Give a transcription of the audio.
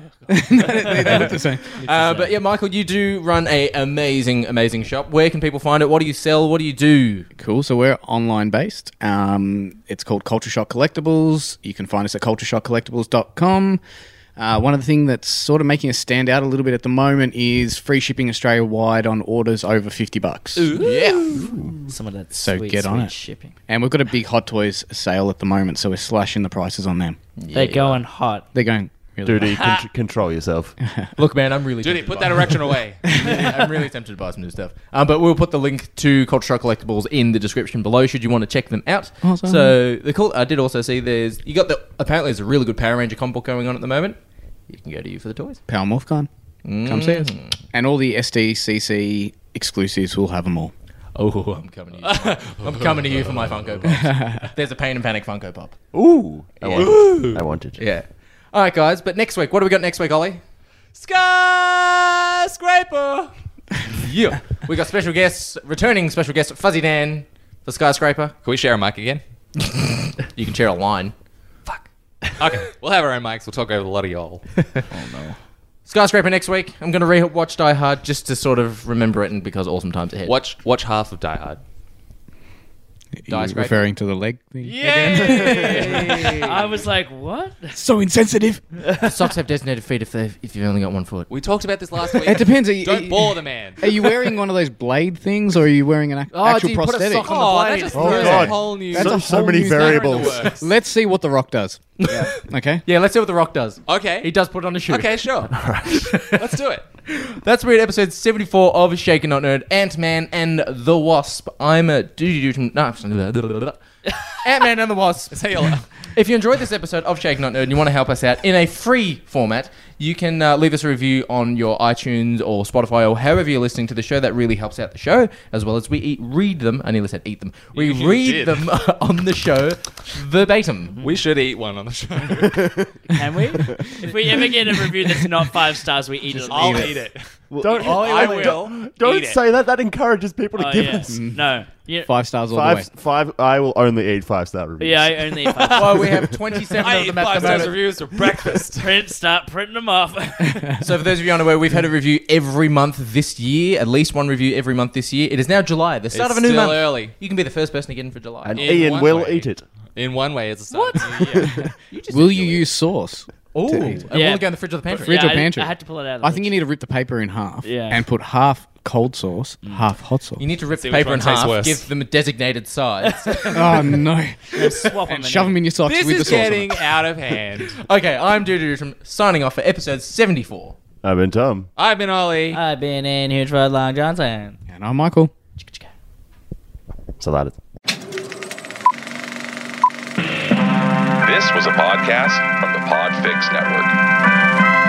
Oh, Uh, but yeah, Michael, you do run a amazing, amazing shop. Where can people find it? What do you sell? What do you do? Cool. So we're online based. Um, it's called Culture Shock Collectibles. You can find us at cultureshockcollectibles.com. Uh, one of the things that's sort of making us stand out a little bit at the moment is free shipping Australia wide on orders over 50 bucks. Yeah. Some of that So sweet, get on sweet it. shipping. And we've got a big Hot Toys sale at the moment, so we're slashing the prices on them. They're going hot. They're going really Duty, hot. con- control yourself. Look, man, I'm really Duty, tempted to put buy- that erection away. I'm really tempted to buy some new stuff. Um, but we'll put the link to Culture Shock Collectibles in the description below should you want to check them out. Awesome. So the cool, I did also see there's you got the apparently there's a really good Power Ranger comic book going on at the moment. You can go to you for the toys. Power MorphCon. Come see us. Mm. And all the SDCC exclusives, we'll have them all. Oh, I'm coming to you. I'm coming to you for my Funko Pops. There's a Pain and Panic Funko Pop. Ooh, I Yeah. wanted. I wanted. Yeah. All right, guys. But next week, what do we got next week, Ollie? Skyscraper. Yeah. we got special guests, returning special guest Fuzzy Dan for Skyscraper. Can we share a mic again? You can share a line. Okay, we'll have our own mics. We'll talk over the lot of y'all. Skyscraper next week. I'm going to re watch Die Hard just to sort of remember it and because awesome times ahead. Watch watch half of Die Hard. Are you referring to the leg thing? I was like, what? So insensitive. Socks have designated feet if, they've- if you've only got one foot. We talked about this last week. It depends. Are you, Don't are you- bore the man. Are you wearing one of those blade things, or are you wearing an ac- Oh, actual dude, put a prosthetic? sock on the Oh, that blade. just Oh, throws God. a whole new. That's So- a so whole many new scenario in the variables. works. Let's see what the Rock does. Okay. Yeah, let's see what The Rock does. Okay. He does put on a shoe. Okay, sure. Let's do it. That's weird. Episode 74 of Shaken Not Nerd, Ant Man and the Wasp. I'm a. Ant Man and the Wasp. Say hello. If you enjoyed this episode of Shake Not Nerd and you want to help us out in a free format, you can uh, leave us a review on your iTunes or Spotify or however you're listening to the show. That really helps out the show, as well as we eat, read them. I nearly said eat them. We You read did. them on the show verbatim. We should eat one on the show. Can we? If we ever get a review that's not five stars, we eat it. I'll eat it. Don't, I will. don't eat it. say that. That encourages people to Oh, give yeah. us No. Yeah, Five stars all five. Five. I will only eat five star reviews. yeah I only eat five Well, stars. we have 27 I of eat them at five the stars moment. reviews for breakfast. Print, start printing them off. So for those of you unaware, we've had a review every month this year, at least one review every month this year. It is now July, the start It's of a new still month. early. You can be the first person to get in for July. And In Ian one will way. eat it. In one way, it's a start. of the new year. the way. Will you use sauce? oh, to and eat. we'll Yeah. go in the fridge or the pantry. Fridge Yeah, or I- pantry? I had to pull it out of the I think you need to rip the paper in half Yeah. and put half cold sauce, half hot sauce. Mm. You need to rip the which paper one in tastes half, worse. give them a designated size. oh no! Swap them. and shove them in your socks this with the is sauce. on getting it. out of hand. okay, I'm Dudu from signing off for episode 74. I've been Tom. I've been Ollie. I've been in here for Long Johnson. And I'm Michael. Saladas. This was a podcast from the Podfix Network.